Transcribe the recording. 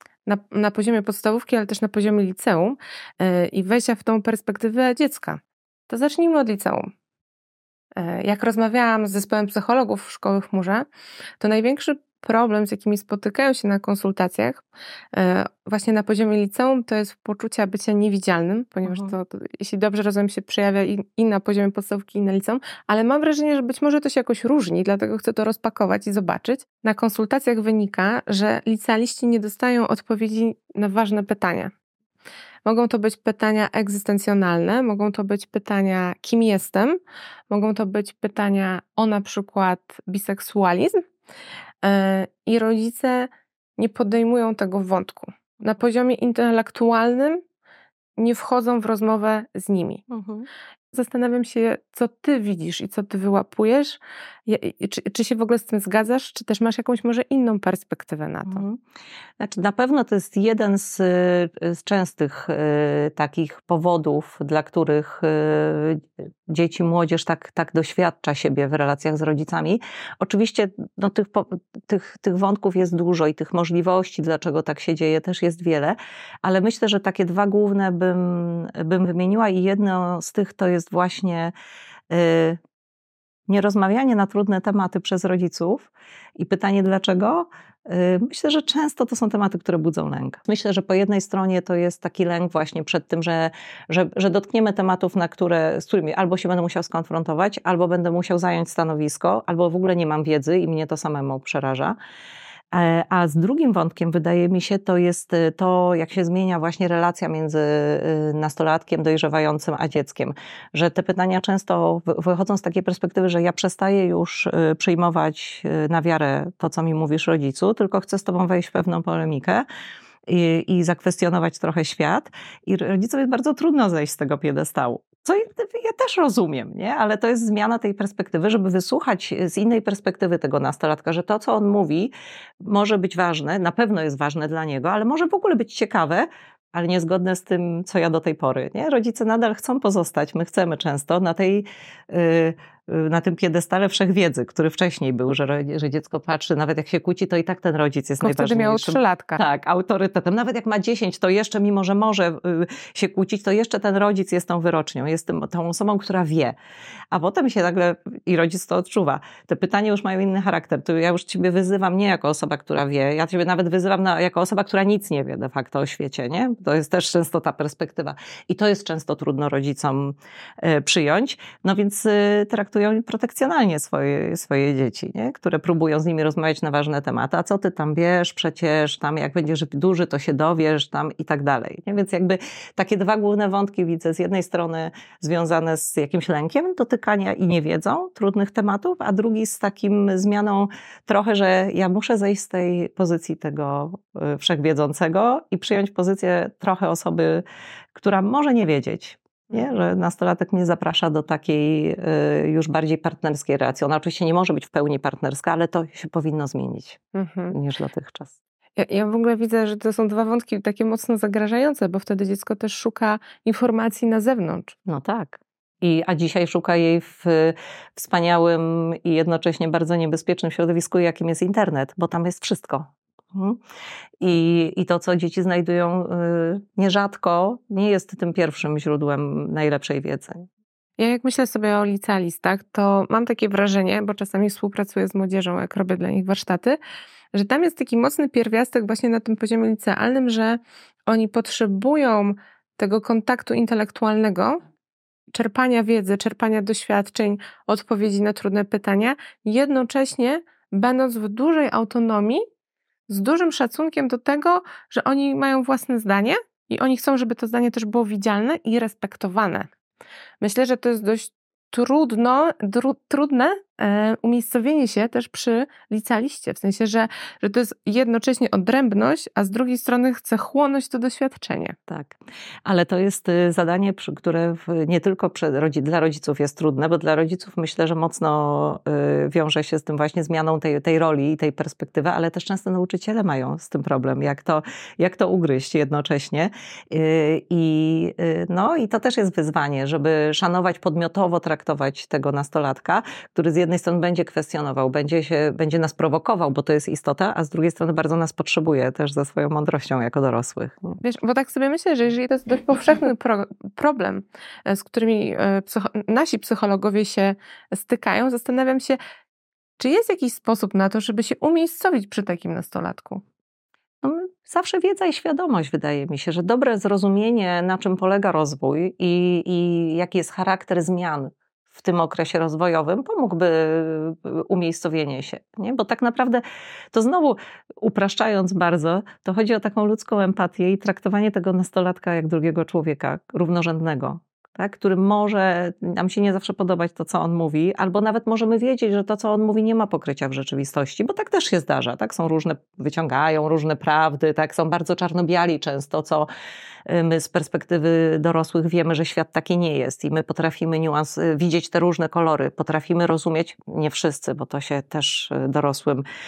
na, na poziomie podstawówki, ale też na poziomie liceum i wejścia w tą perspektywę dziecka. To zacznijmy od liceum. Jak rozmawiałam z zespołem psychologów w szkoły chmurze, to największy problem, z jakimi spotykają się na konsultacjach, e, właśnie na poziomie liceum, to jest poczucie bycia niewidzialnym, ponieważ mhm. to, to, jeśli dobrze rozumiem, się przejawia i, i, na poziomie podstawówki, i na liceum, ale mam wrażenie, że być może to się jakoś różni, dlatego chcę to rozpakować i zobaczyć. Na konsultacjach wynika, że licealiści nie dostają odpowiedzi na ważne pytania. Mogą to być pytania egzystencjonalne, mogą to być pytania, kim jestem, mogą to być pytania o na przykład biseksualizm, i rodzice nie podejmują tego wątku. Na poziomie intelektualnym nie wchodzą w rozmowę z nimi. Mhm. Zastanawiam się, co ty widzisz i co ty wyłapujesz. Czy, czy się w ogóle z tym zgadzasz, czy też masz jakąś może inną perspektywę na to? Mhm. Znaczy, na pewno to jest jeden z, z częstych y, takich powodów, dla których y, dzieci, młodzież tak, tak doświadcza siebie w relacjach z rodzicami. Oczywiście no, tych, tych, tych wątków jest dużo i tych możliwości, dlaczego tak się dzieje, też jest wiele, ale myślę, że takie dwa główne bym, bym wymieniła i jedno z tych to jest właśnie y, nierozmawianie na trudne tematy przez rodziców i pytanie dlaczego, y, Myślę, że często to są tematy, które budzą lęk. Myślę, że po jednej stronie to jest taki lęk właśnie przed tym, że, że, że dotkniemy tematów, na które, z którymi albo się będę musiał skonfrontować, albo będę musiał zająć stanowisko, albo w ogóle nie mam wiedzy i mnie to samemu przeraża. E, a z drugim wątkiem, wydaje mi się, to jest e, to, jak się zmienia właśnie relacja między e, nastolatkiem dojrzewającym a dzieckiem. Że te pytania często wychodzą z takiej perspektywy, że ja przestaję już przyjmować na wiarę to, co mi mówisz rodzicu, tylko chcę z tobą wejść w pewną polemikę i, i zakwestionować trochę świat. I rodzicom jest bardzo trudno zejść z tego piedestału. Co ja, też rozumiem, nie? ale to jest zmiana tej perspektywy, żeby wysłuchać z innej perspektywy tego nastolatka, że to, co on mówi, może być ważne, na pewno jest ważne dla niego, ale może w ogóle być ciekawe, ale niezgodne z tym, co ja do tej pory. Nie? Rodzice nadal chcą pozostać, my chcemy często na tej. Yy, na tym piedestale wszechwiedzy, który wcześniej był, że, że dziecko patrzy, nawet jak się kłóci, to i tak ten rodzic jest Tylko najważniejszy. wtedy miało trzylatka. Tak, autorytetem. Nawet jak ma dziesięć, to jeszcze, mimo że może y, się kłócić, to jeszcze ten rodzic jest tą wyrocznią, jest tym, tą osobą, która wie. A potem się nagle, i rodzic to odczuwa, te pytania już mają inny charakter. To ja już ciebie wyzywam nie jako osoba, która wie, ja ciebie nawet wyzywam na, jako osoba, która nic nie wie de facto o świecie, nie? To jest też często ta perspektywa. I to jest często trudno rodzicom y, przyjąć. No więc traktują protekcjonalnie swoje, swoje dzieci, nie? które próbują z nimi rozmawiać na ważne tematy. A co ty tam wiesz? Przecież tam jak będziesz duży, to się dowiesz tam i tak dalej. Nie? Więc jakby takie dwa główne wątki widzę. Z jednej strony związane z jakimś lękiem dotykania i niewiedzą trudnych tematów, a drugi z takim zmianą trochę, że ja muszę zejść z tej pozycji tego y, wszechwiedzącego i przyjąć pozycję trochę osoby, która może nie wiedzieć, nie? że nastolatek mnie zaprasza do takiej y, już bardziej partnerskiej relacji. Ona oczywiście nie może być w pełni partnerska, ale to się powinno zmienić mhm. niż dotychczas. Ja, ja w ogóle widzę, że to są dwa wątki takie mocno zagrażające, bo wtedy dziecko też szuka informacji na zewnątrz. No tak. I, a dzisiaj szuka jej w wspaniałym i jednocześnie bardzo niebezpiecznym środowisku, jakim jest internet, bo tam jest wszystko. Mhm. I, I to, co dzieci znajdują y, nierzadko, nie jest tym pierwszym źródłem najlepszej wiedzy. Ja jak myślę sobie o licealistach, to mam takie wrażenie, bo czasami współpracuję z młodzieżą, jak robię dla nich warsztaty, że tam jest taki mocny pierwiastek właśnie na tym poziomie licealnym, że oni potrzebują tego kontaktu intelektualnego, czerpania wiedzy, czerpania doświadczeń, odpowiedzi na trudne pytania, jednocześnie będąc w dużej autonomii z dużym szacunkiem do tego, że oni mają własne zdanie i oni chcą, żeby to zdanie też było widzialne i respektowane. Myślę, że to jest dość trudno, trudne e, umiejscowienie się też przy licealiście, w sensie, że, że to jest jednocześnie odrębność, a z drugiej strony chce chłonąć to doświadczenie. Tak, ale to jest y, zadanie, które nie tylko dla rodziców jest trudne, bo dla rodziców myślę, że mocno y, wiąże się z tym właśnie zmianą tej, tej roli i tej perspektywy, ale też często nauczyciele mają z tym problem, jak to, jak to ugryźć jednocześnie. Y, I, no, I to też jest wyzwanie, żeby szanować podmiotowo traktować tego nastolatka, który z jednej strony będzie kwestionował, będzie, się, będzie nas prowokował, bo to jest istota, a z drugiej strony bardzo nas potrzebuje też za swoją mądrością jako dorosłych. Wiesz, bo tak sobie myślę, że jeżeli to jest dość powszechny pro problem, z którymi psycho nasi psychologowie się stykają, zastanawiam się, czy jest jakiś sposób na to, żeby się umiejscowić przy takim nastolatku? No, zawsze wiedza i świadomość, wydaje mi się, że dobre zrozumienie, na czym polega rozwój i, i jaki jest charakter zmian w tym okresie rozwojowym, pomógłby y, umiejscowienie się. Nie? Bo tak naprawdę to znowu, upraszczając bardzo, to chodzi o taką ludzką empatię i traktowanie tego nastolatka jak drugiego człowieka, równorzędnego tak, którym może nam się nie zawsze podobać to, co on mówi, albo nawet możemy wiedzieć, że to, co on mówi, nie ma pokrycia w rzeczywistości, bo tak też się zdarza, tak? Są różne, wyciągają różne prawdy, tak? Są bardzo czarno-biali często, co y, my z perspektywy dorosłych wiemy, że świat taki nie jest i my potrafimy niuans, y, widzieć te różne kolory, potrafimy rozumieć, nie wszyscy, bo to się też y, dorosłym